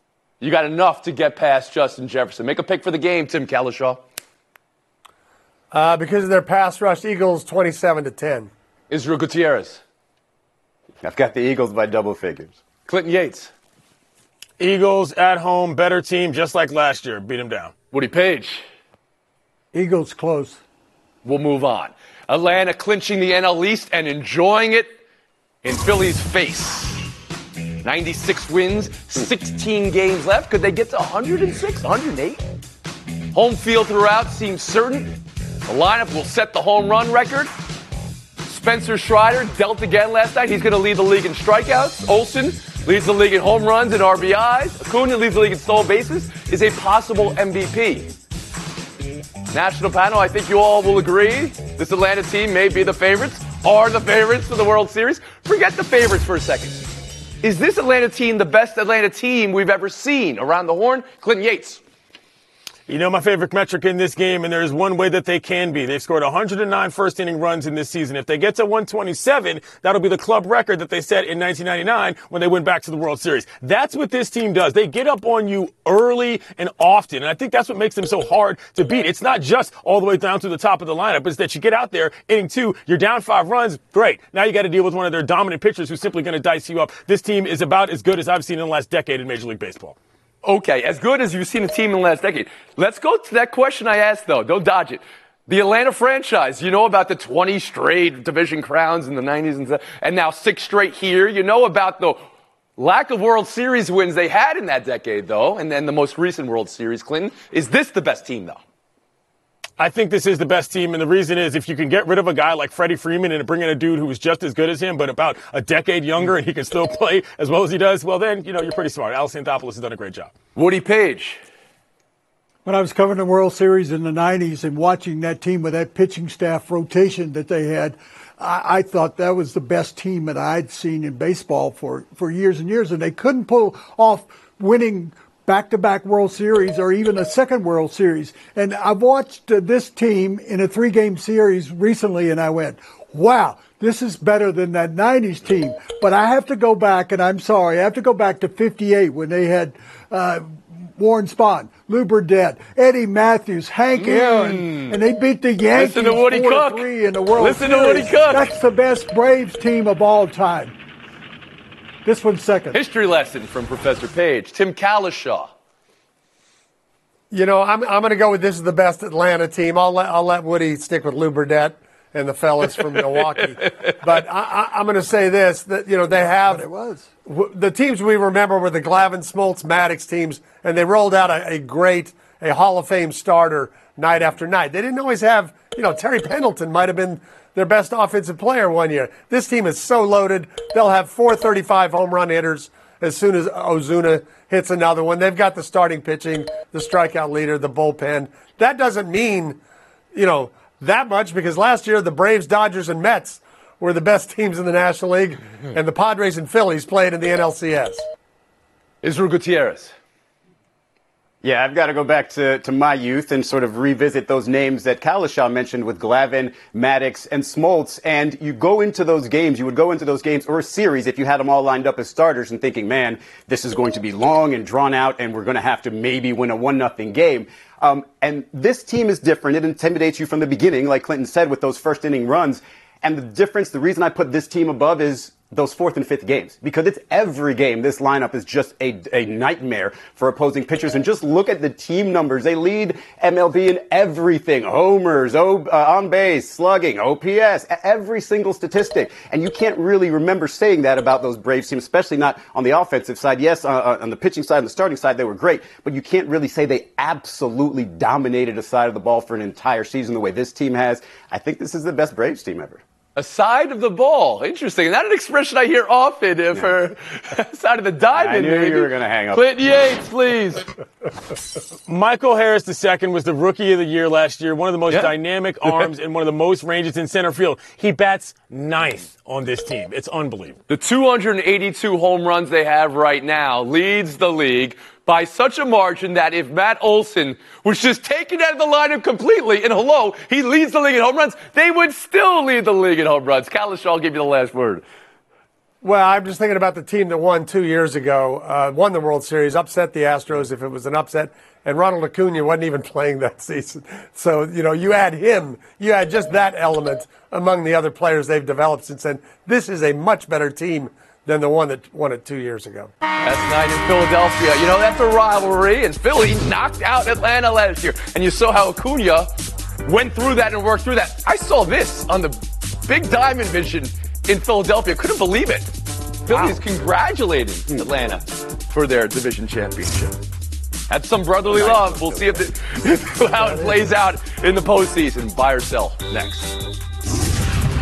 you got enough to get past Justin Jefferson. Make a pick for the game, Tim Cowlishaw. Uh, because of their pass rush, Eagles 27 to 10. Israel Gutierrez, I've got the Eagles by double figures. Clinton Yates, Eagles at home, better team, just like last year. Beat them down. Woody Paige. Eagles close. We'll move on. Atlanta clinching the NL East and enjoying it in Philly's face. 96 wins, 16 games left. Could they get to 106, 108? Home field throughout seems certain. The lineup will set the home run record. Spencer Strider dealt again last night. He's going to lead the league in strikeouts. Olson leads the league in home runs and RBIs. Acuna leads the league in stolen bases. Is a possible MVP. National panel, I think you all will agree this Atlanta team may be the favorites, are the favorites for the World Series. Forget the favorites for a second. Is this Atlanta team the best Atlanta team we've ever seen around the horn? Clinton Yates. You know my favorite metric in this game, and there's one way that they can be. They've scored 109 first inning runs in this season. If they get to 127, that'll be the club record that they set in 1999 when they went back to the World Series. That's what this team does. They get up on you early and often, and I think that's what makes them so hard to beat. It's not just all the way down to the top of the lineup. It's that you get out there, inning two, you're down five runs, great. Now you got to deal with one of their dominant pitchers who's simply going to dice you up. This team is about as good as I've seen in the last decade in Major League Baseball. Okay, as good as you've seen a team in the last decade. Let's go to that question I asked, though. Don't dodge it. The Atlanta franchise, you know about the 20 straight division crowns in the 90s and, and now six straight here. You know about the lack of World Series wins they had in that decade, though, and then the most recent World Series, Clinton. Is this the best team, though? I think this is the best team, and the reason is if you can get rid of a guy like Freddie Freeman and bring in a dude who was just as good as him, but about a decade younger, and he can still play as well as he does, well, then, you know, you're pretty smart. Alex Anthopoulos has done a great job. Woody Paige. When I was covering the World Series in the 90s and watching that team with that pitching staff rotation that they had, I, I thought that was the best team that I'd seen in baseball for, for years and years. And they couldn't pull off winning back to back World Series or even a second World Series. And I've watched uh, this team in a three game series recently and I went, wow, this is better than that 90s team. But I have to go back, and I'm sorry, I have to go back to 58 when they had uh, Warren Spahn, Lew Burdette, Eddie Mathews, Hank Aaron, and they beat the Yankees Listen to Woody 4 Cook. 3 in the World Listen to Series. Woody Cook. That's the best Braves team of all time. This one's second. History lesson from Professor Paige. Tim Cowlishaw. You know, I'm, I'm going to go with this is the best Atlanta team. I'll let, I'll let Woody stick with Lew Burdette and the fellas from Milwaukee. But I, I, I'm going to say this that, you know, they have. But it was. w- The teams we remember were the Glavine, Smoltz, Maddux teams, and they rolled out a, a great, a Hall of Fame starter night after night. They didn't always have, you know, Terry Pendleton might have been their best offensive player one year. This team is so loaded. They'll have 435 home run hitters as soon as Ozuna hits another one. They've got the starting pitching, the strikeout leader, the bullpen. That doesn't mean, you know, that much because last year the Braves, Dodgers, and Mets were the best teams in the National League, and the Padres and Phillies played in the NLCS. Israel Gutierrez. Yeah, I've got to go back to, to my youth and sort of revisit those names that Cowlishaw mentioned with Glavine, Maddux, and Smoltz. And you go into those games, you would go into those games or series if you had them all lined up as starters and thinking, man, this is going to be long and drawn out and we're going to have to maybe win a one nothing game. Um, and this team is different. It intimidates you from the beginning, like Clinton said, with those first inning runs. And the difference, the reason I put this team above is those fourth and fifth games because it's every game. This lineup is just a, a nightmare for opposing pitchers. And just look at the team numbers. They lead MLB in everything. Homers, o, uh, on base, slugging, OPS, every single statistic. And you can't really remember saying that about those Braves teams, especially not on the offensive side. Yes, uh, uh on the pitching side and the starting side, they were great, but you can't really say they absolutely dominated a side of the ball for an entire season the way this team has. I think this is the best Braves team ever. A side of the ball. Interesting. Not an expression I hear often uh, for side of the diamond. I knew maybe. you were going to hang up. Clint Yates, please. Michael Harris II was the rookie of the year last year, one of the most yeah. dynamic arms and one of the most ranges in center field. He bats ninth on this team. It's unbelievable. The 282 home runs they have right now leads the league by such a margin that if Matt Olson was just taken out of the lineup completely, and hello, he leads the league in home runs, they would still lead the league in home runs. Kalish, I'll give you the last word. Well, I'm just thinking about the team that won two years ago, uh, won the World Series, upset the Astros if it was an upset, and Ronald Acuna wasn't even playing that season. So, you know, you add him, you add just that element among the other players they've developed since then. This is a much better team than the one that won it two years ago. Last night in Philadelphia. You know, that's a rivalry, and Philly knocked out Atlanta last year. And you saw how Acuna went through that and worked through that. I saw this on the big diamond vision in Philadelphia. Couldn't believe it. Philly's wow. congratulating hmm. Atlanta for their division championship. Had some brotherly love. We'll see if it, how it plays out in the postseason. Buy or sell next.